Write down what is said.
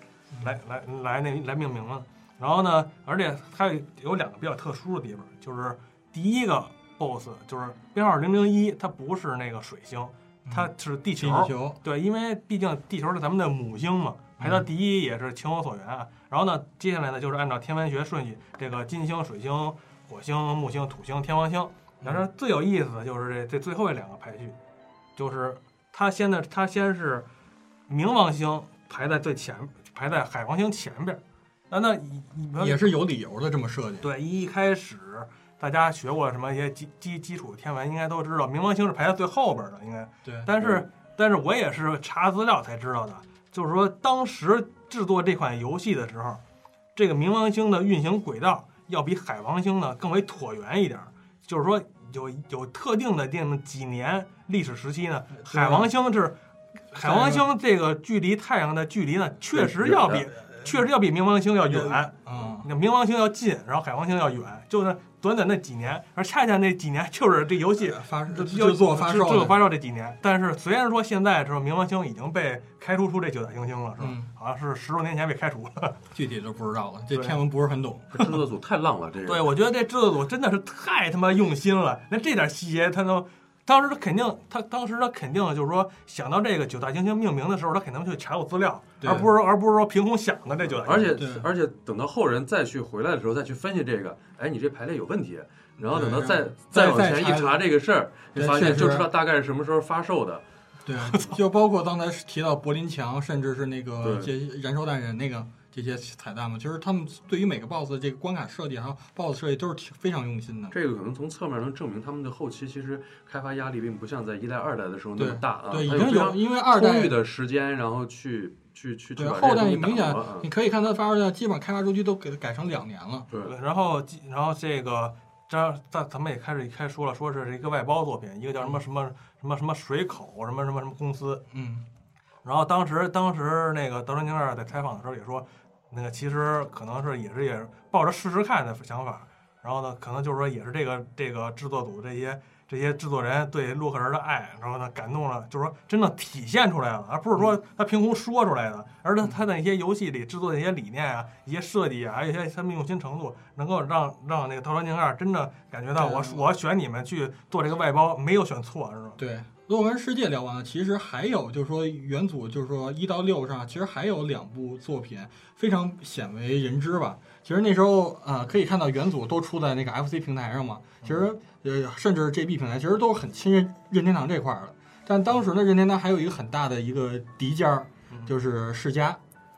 来来来那来命名的。然后呢，而且它有有两个比较特殊的地方，就是第一个 BOSS 就是编号零零一，它不是那个水星，它是嗯地球。踢嗯球，对，因为毕竟地球是咱们的母星嘛，排嗯到第一也是情有所原啊。然后呢，接下来呢就是按照天文学顺序，这个金星、水星、火星、木星、土星、天王星。然嗯后最有意思的就是这这最后这两个排序，就是它先的它先是冥王星排在最前，排在海王星前边儿。那那你你们也是有理由的这么设计，对，一开始大家学过什么一些基基基础天文，应该都知道冥王星是排在最后边儿的，应该对，但是嗯，但是我也是查资料才知道的，就是说当时制作这款游戏的时候，这个冥王星的运行轨道要比海王星呢更为椭圆一点儿，就是说有有特定的定几年历史时期呢，海王星是海王星这个距离太阳的距离呢，确实要比确实要比冥王星要远。啊，那冥王星要近，然后海王星要远，就是短短那几年，而恰恰那几年就是这游戏发就制作发售制作的，发售这几年，但是虽然说现在这冥王星已经被开除出这九大行星了，是吧？嗯好像是十多年前被开除了。 具体就不知道了，这对天文不是很懂，这制作组太浪了，这个对，我觉得这制作组真的是太他妈用心了，连这点细节他都，当时他肯定，他当时他肯定就是说想到这个九大行星命名的时候，他肯定去查过资料，对而不是而不是说凭空想的这九大行而星。且对而且等到后人再去回来的时候再去分析这个，哎，你这排列有问题。然后等到对再再往前一再查查这个事儿，对就发现确实就知道大概是什么时候发售的。对， 就包括刚才提到柏林墙，甚至是那个对这燃烧弹人那个这些彩蛋嘛，其实他们对于每个 BOSS 的这个关卡设计还有 BOSS 设计都是挺非常用心的。这个可能从侧面能证明他们的后期其实开发压力并不像在一代、二代的时候那么大啊，对，已它经非常有，因为二充代裕的时间，然后去去去去对把后这代东西你打明显磨啊你可以看它发售量，基本上开发周期都给它改成两年了。对，对，然后基然后这个这样咱咱们也开始开始说了，说是一个外包作品，一个叫什么什么什么什么水口什么什么什么公司，嗯，然后当时当时那个德川宁二在采访的时候也说，那个其实可能是也是也是抱着试试看的想法，然后呢，可能就是说也是这个这个制作组这些这些制作人对洛克人的爱，然后呢感动了，就是说真的体现出来了，而不是说他凭空说出来的，而他他那些游戏里制作的一些理念啊、一些设计啊，还有一些他们用心程度，能够让让那个桃川宁二真的感觉到对我对对我选你们去做这个外包没有选错，是吧？对，洛根世界聊完了，其实还有就是说元祖，就是说一到六上，其实还有两部作品非常鲜为人知吧。其实那时候啊、呃可以看到元祖都出在那个 FC 平台上嘛，其实呃，甚至 GB 平台，其实都是很亲任任天堂这块儿的。但当时呢，任天堂还有一个很大的一个敌家儿嗯，就是世嘉。